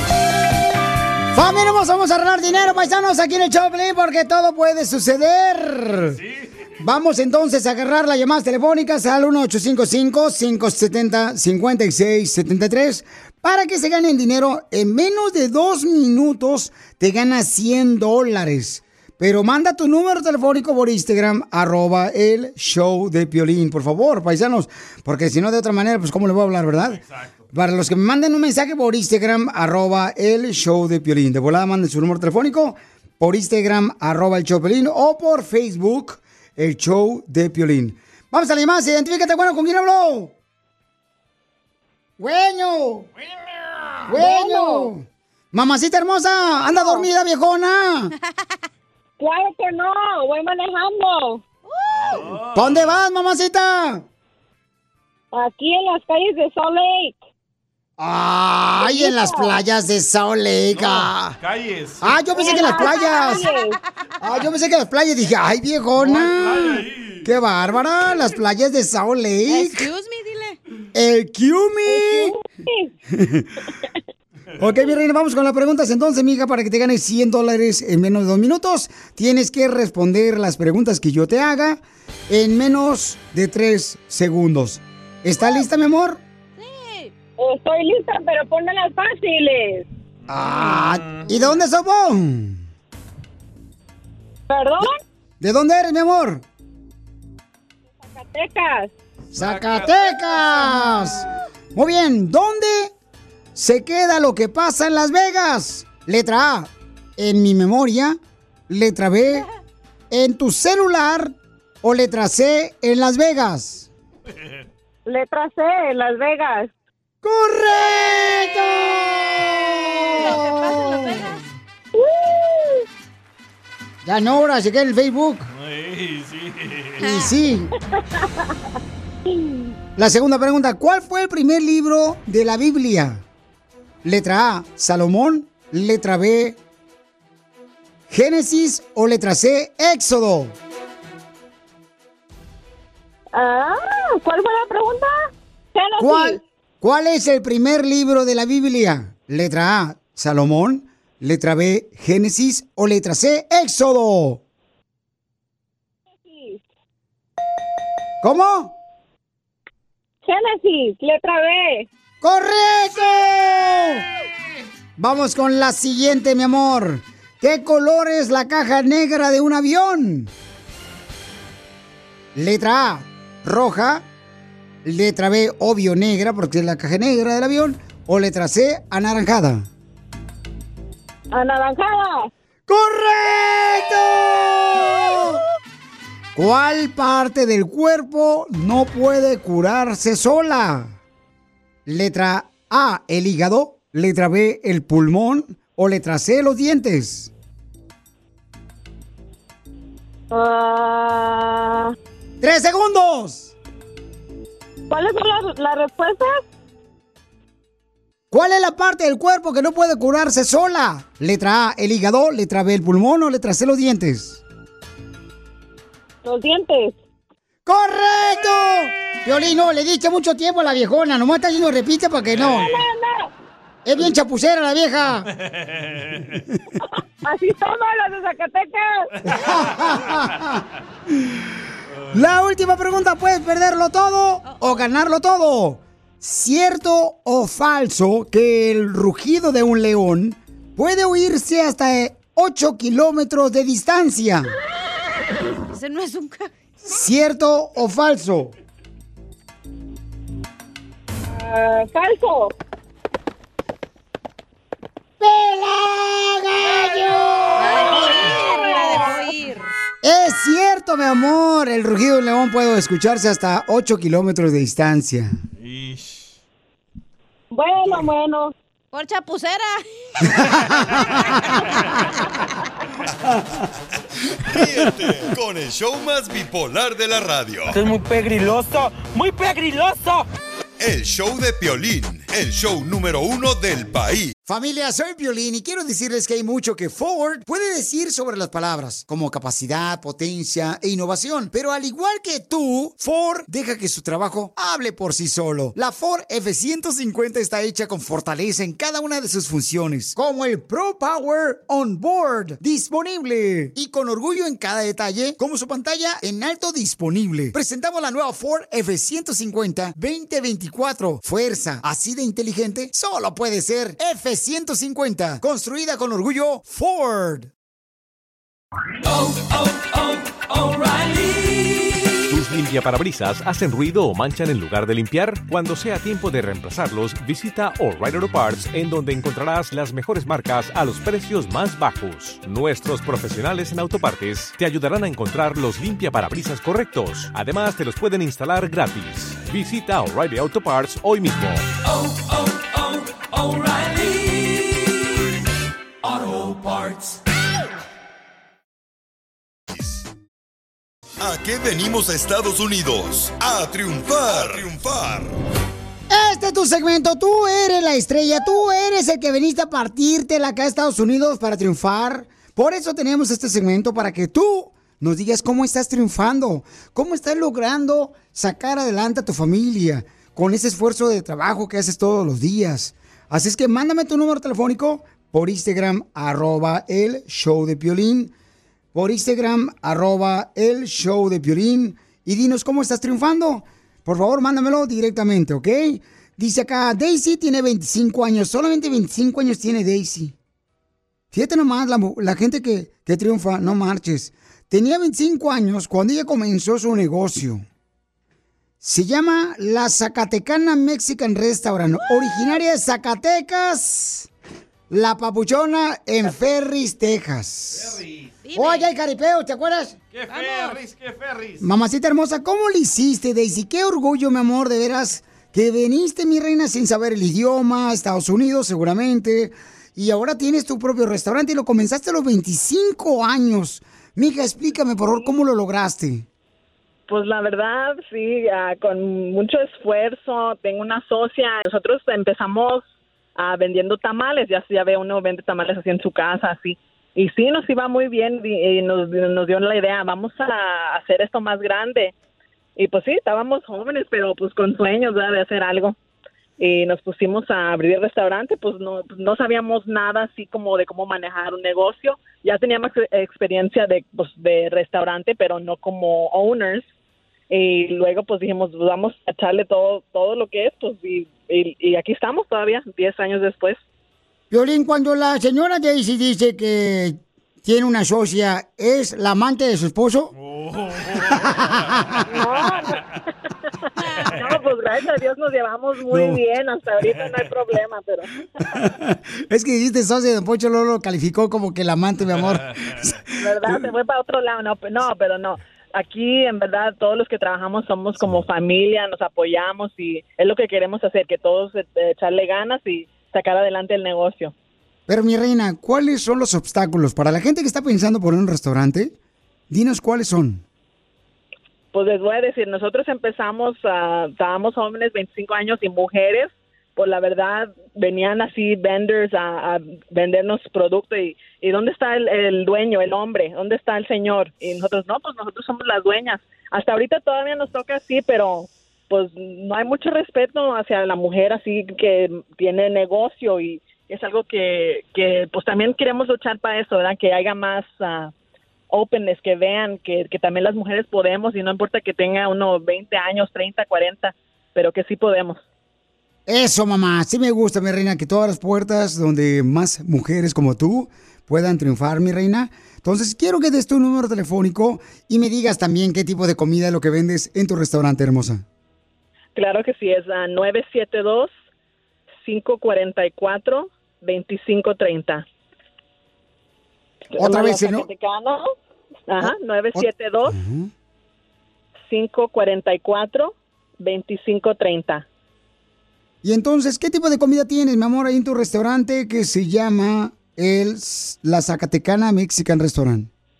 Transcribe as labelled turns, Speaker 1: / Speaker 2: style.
Speaker 1: Familia vamos a arreglar dinero, paisanos, aquí en el Choplin, porque todo puede suceder. Vamos entonces a agarrar las llamadas telefónicas al 1855-570-5673 para que se ganen dinero. En menos de dos minutos te ganas 100 dólares. Pero manda tu número telefónico por Instagram, arroba el show de Piolín, por favor, paisanos. Porque si no, de otra manera, pues, ¿cómo le voy a hablar, verdad? Para los que me manden un mensaje por Instagram, arroba el show de Piolín. De volada manden su número telefónico por Instagram, arroba el show de Piolín, o por Facebook, el show de Piolín. Vamos a la llamada, identifícate, bueno, ¿con quién habló? ¡Güeño! ¡Güeño! Mamacita hermosa, anda dormida, viejona.
Speaker 2: Claro que no, voy manejando.
Speaker 1: ¿Pa' dónde vas, mamacita?
Speaker 2: Aquí en las calles de Salt Lake.
Speaker 1: Ay, en las playas de Salt Lake. ah.
Speaker 3: Calles.
Speaker 1: Ah, yo pensé que en las playas. Ah, yo pensé que en las playas. Dije, ay, viejona. Qué bárbara, las playas de Salt Lake.
Speaker 4: Excuse me, dile.
Speaker 1: El Cumi. ok, mi reina, vamos con las preguntas entonces, mija, para que te ganes 100 dólares en menos de dos minutos. Tienes que responder las preguntas que yo te haga en menos de tres segundos. ¿Está lista, mi amor?
Speaker 2: Estoy lista, pero pónmelas fáciles.
Speaker 1: Ah, ¿y de dónde sos vos?
Speaker 2: ¿Perdón?
Speaker 1: ¿De dónde eres, mi amor?
Speaker 2: Zacatecas.
Speaker 1: Zacatecas. Muy bien, ¿dónde se queda lo que pasa en Las Vegas? Letra A, en mi memoria. Letra B, en tu celular. O letra C, en Las Vegas.
Speaker 2: Letra C, Las Vegas.
Speaker 1: ¡Correcto! Ya no, ahora en el Facebook.
Speaker 3: Ay, sí.
Speaker 1: Y sí. La segunda pregunta, ¿cuál fue el primer libro de la Biblia? Letra A, Salomón. Letra B, Génesis. O letra C, Éxodo.
Speaker 2: Ah, ¿cuál fue la pregunta? Génesis.
Speaker 1: ¿Cuál, ¿Cuál es el primer libro de la Biblia? Letra A, Salomón. Letra B, Génesis. O letra C, Éxodo. ¿Cómo?
Speaker 2: Génesis, letra B.
Speaker 1: ¡Correcto! Vamos con la siguiente, mi amor. ¿Qué color es la caja negra de un avión? Letra A, roja. Letra B, obvio negra, porque es la caja negra del avión. O letra C, anaranjada.
Speaker 2: Anaranjada.
Speaker 1: ¡Correcto! ¿Cuál parte del cuerpo no puede curarse sola? Letra A, el hígado. Letra B, el pulmón. O letra C, los dientes.
Speaker 2: Ah,
Speaker 1: ¡Tres segundos!
Speaker 2: ¿Cuáles son las, las respuestas?
Speaker 1: ¿Cuál es la parte del cuerpo que no puede curarse sola? Letra A, el hígado. Letra B, el pulmón. O letra C, los dientes.
Speaker 2: Los dientes.
Speaker 1: ¡Correcto! Violino, le diste mucho tiempo a la viejona. Nomás está haciendo repite para que no.
Speaker 2: No, no.
Speaker 1: Es bien chapucera la vieja.
Speaker 2: Así somos los de Zacatecas.
Speaker 1: La última pregunta, ¿puedes perderlo todo o ganarlo todo? ¿Cierto o falso que el rugido de un león puede oírse hasta 8 kilómetros de distancia?
Speaker 4: Ese no es un...
Speaker 1: ¿Cierto o falso?
Speaker 2: Ah, falso.
Speaker 1: Es cierto, mi amor. El rugido del león puede escucharse hasta 8 kilómetros de distancia.
Speaker 2: Bueno, bueno.
Speaker 4: Por chapucera.
Speaker 5: Ríete con el show más bipolar de la radio.
Speaker 6: Esto es muy pegriloso, muy pegriloso.
Speaker 5: El show de Piolín, el show número uno del país.
Speaker 1: Familia, soy Piolín y quiero decirles que hay mucho que Ford puede decir sobre las palabras, como capacidad, potencia e innovación. Pero al igual que tú, Ford deja que su trabajo hable por sí solo. La Ford F-150 está hecha con fortaleza en cada una de sus funciones, como el Pro Power On Board disponible y con orgullo en cada detalle, como su pantalla en alto disponible. Presentamos la nueva Ford F-150 2024. Fuerza así de inteligente solo puede ser F-150. Construida con orgullo Ford.
Speaker 7: ¿Tus limpiaparabrisas hacen ruido o manchan en lugar de limpiar? Cuando sea tiempo de reemplazarlos, visita O'Reilly Auto Parts en donde encontrarás las mejores marcas a los precios más bajos. Nuestros profesionales en autopartes te ayudarán a encontrar los limpiaparabrisas correctos. Además, te los pueden instalar gratis. Visita O'Reilly Auto Parts hoy mismo.
Speaker 5: Auto Parts. ¿A qué venimos a Estados Unidos? A triunfar. A triunfar.
Speaker 1: Este es tu segmento, tú eres la estrella, tú eres el que veniste a partirte acá a Estados Unidos para triunfar. Por eso tenemos este segmento para que tú nos digas cómo estás triunfando, cómo estás logrando sacar adelante a tu familia con ese esfuerzo de trabajo que haces todos los días. Así es que mándame tu número telefónico por Instagram, arroba el show de Piolín. Por Instagram, arroba el show de Piolín. Y dinos cómo estás triunfando. Por favor, mándamelo directamente, ¿ok? Dice acá, Daisy tiene 25 años. Solamente 25 años tiene Daisy. Fíjate nomás, la, la gente que, que triunfa, no marches. Tenía 25 años cuando ella comenzó su negocio. Se llama La Zacatecana Mexican Restaurant, originaria de Zacatecas, La Papuchona en Ferris, Texas. Oye, hay caripeo, ¿te acuerdas?
Speaker 3: ¡Qué ferris, qué ferris!
Speaker 1: Mamacita hermosa, ¿cómo le hiciste, Daisy? Qué orgullo, mi amor, de veras, que viniste, mi reina, sin saber el idioma, Estados Unidos seguramente, y ahora tienes tu propio restaurante y lo comenzaste a los 25 años. Mija, explícame, por favor, ¿cómo lo lograste?
Speaker 8: Pues la verdad, sí, ah, con mucho esfuerzo. Tengo una socia. Nosotros empezamos ah, vendiendo tamales. Ya, ya ve, uno vende tamales así en su casa, así. Y sí, nos iba muy bien y, nos, nos dio la idea, vamos a hacer esto más grande. Y pues sí, estábamos jóvenes, pero pues con sueños ¿verdad? de hacer algo. Y nos pusimos a abrir el restaurante, pues no, no sabíamos nada así como de cómo manejar un negocio. Ya teníamos ex- experiencia de, pues, de restaurante, pero no como owners y luego pues dijimos pues, vamos a echarle todo todo lo que es pues y, y, y aquí estamos todavía 10 años después
Speaker 1: Violín, cuando la señora Daisy dice que tiene una socia, ¿es la amante de su esposo?
Speaker 8: no pues gracias a Dios nos llevamos muy
Speaker 1: No.
Speaker 8: bien hasta ahorita no hay problema pero
Speaker 1: Es que dijiste socia, Don Poncho luego lo calificó como que el amante, mi amor.
Speaker 8: verdad se fue para otro lado no pe- no pero no aquí en verdad todos los que trabajamos somos como familia nos apoyamos y es lo que queremos hacer que todos eh, echarle ganas y sacar adelante el negocio
Speaker 1: Pero mi reina, ¿cuáles son los obstáculos para la gente que está pensando por un restaurante? Dinos cuáles son.
Speaker 8: Pues les voy a decir, nosotros empezamos, ah, estábamos jóvenes, 25 años y mujeres, pues la verdad venían así vendors a, vendernos producto y, y ¿dónde está el, el dueño, el hombre? ¿Dónde está el señor? Y nosotros, no, pues nosotros somos las dueñas. Hasta ahorita todavía nos toca así, pero pues no hay mucho respeto hacia la mujer así que tiene negocio y es algo que, que pues también queremos luchar para eso, ¿verdad? Que haya más... ah, openness, que vean que, que también las mujeres podemos y no importa que tenga unos 20 años, 30, 40, pero que sí podemos.
Speaker 1: Eso, mamá, sí me gusta, mi reina, que todas las puertas donde más mujeres como tú puedan triunfar, mi reina. Entonces, quiero que des tu número telefónico y me digas también qué tipo de comida es lo que vendes en tu restaurante, hermosa.
Speaker 8: Claro que sí, es a 972-544-2530.
Speaker 1: Otra vez,
Speaker 8: ¿no? Ajá, 972-544-2530.
Speaker 1: Y entonces, ¿qué tipo de comida tienes, mi amor, ahí en tu restaurante que se llama el La Zacatecana Mexican Restaurant?